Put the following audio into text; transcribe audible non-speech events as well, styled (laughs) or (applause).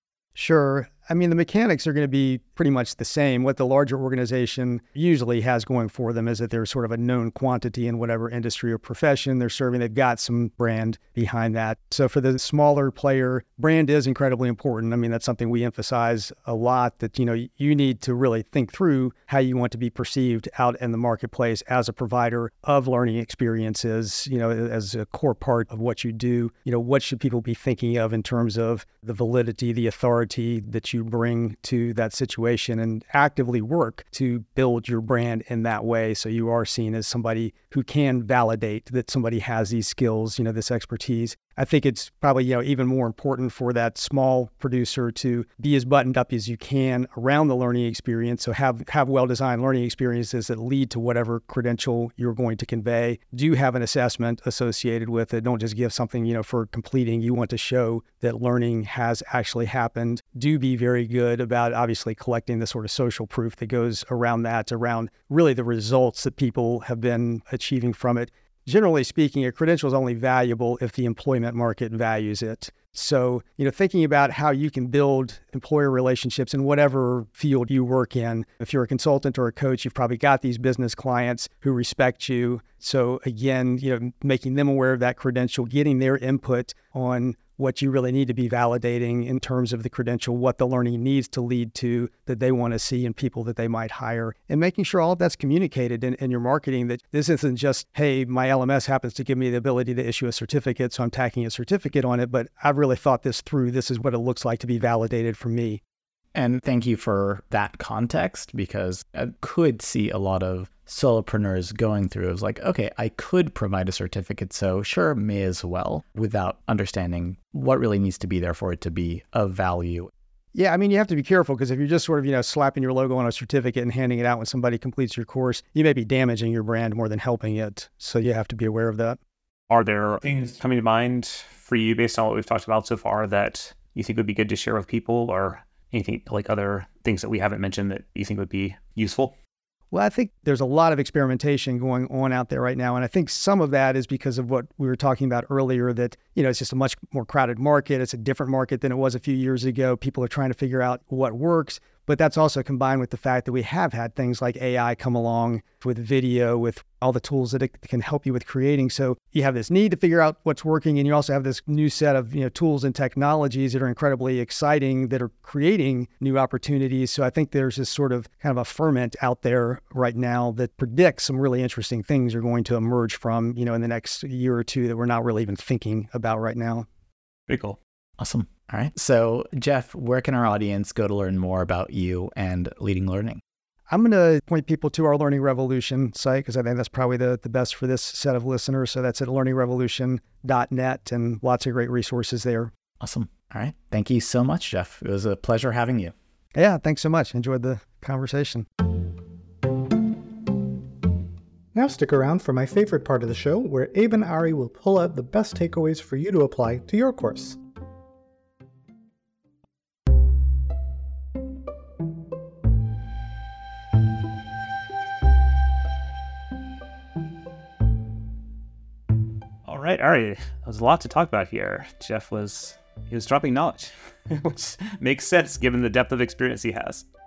Sure. I mean, the mechanics are going to be pretty much the same. What the larger organization usually has going for them is that they're sort of a known quantity in whatever industry or profession they're serving. They've got some brand behind that. So for the smaller player, brand is incredibly important. I mean, that's something we emphasize a lot that, you know, you need to really think through how you want to be perceived out in the marketplace as a provider of learning experiences, you know, as a core part of what you do. You know, what should people be thinking of in terms of the validity, the authority that you bring to that situation and actively work to build your brand in that way so you are seen as somebody who can validate that somebody has these skills, you know, this expertise. I think it's probably, you know, even more important for that small producer to be as buttoned up as you can around the learning experience. So have have well-designed learning experiences that lead to whatever credential you're going to convey. Do have an assessment associated with it. Don't just give something, you know, for completing. You want to show that learning has actually happened. Do be very good about obviously collecting the sort of social proof that goes around that, around really the results that people have been achieving from it generally speaking, a credential is only valuable if the employment market values it. So, you know, thinking about how you can build employer relationships in whatever field you work in. If you're a consultant or a coach, you've probably got these business clients who respect you. So, again, you know, making them aware of that credential, getting their input on what you really need to be validating in terms of the credential, what the learning needs to lead to that they want to see in people that they might hire, and making sure all of that's communicated in, in your marketing that this isn't just, hey, my LMS happens to give me the ability to issue a certificate, so I'm tacking a certificate on it, but I've really thought this through. This is what it looks like to be validated for me. And thank you for that context because I could see a lot of solopreneurs going through. It was like, okay, I could provide a certificate, so sure, may as well, without understanding what really needs to be there for it to be of value. Yeah, I mean, you have to be careful because if you're just sort of, you know, slapping your logo on a certificate and handing it out when somebody completes your course, you may be damaging your brand more than helping it. So you have to be aware of that. Are there things coming to mind for you based on what we've talked about so far that you think would be good to share with people or anything like other things that we haven't mentioned that you think would be useful? Well, I think there's a lot of experimentation going on out there right now. And I think some of that is because of what we were talking about earlier that, you know, it's just a much more crowded market. It's a different market than it was a few years ago. People are trying to figure out what works. But that's also combined with the fact that we have had things like AI come along with video, with all the tools that it can help you with creating. So you have this need to figure out what's working, and you also have this new set of you know tools and technologies that are incredibly exciting that are creating new opportunities. So I think there's this sort of kind of a ferment out there right now that predicts some really interesting things are going to emerge from you know in the next year or two that we're not really even thinking about right now. Very cool. Awesome. All right. So, Jeff, where can our audience go to learn more about you and leading learning? I'm going to point people to our Learning Revolution site because I think that's probably the, the best for this set of listeners. So that's at learningrevolution.net and lots of great resources there. Awesome. All right. Thank you so much, Jeff. It was a pleasure having you. Yeah. Thanks so much. Enjoyed the conversation. Now stick around for my favorite part of the show where Abe and Ari will pull out the best takeaways for you to apply to your course. Right, all right. There's a lot to talk about here. Jeff was he was dropping knowledge, (laughs) which makes sense given the depth of experience he has.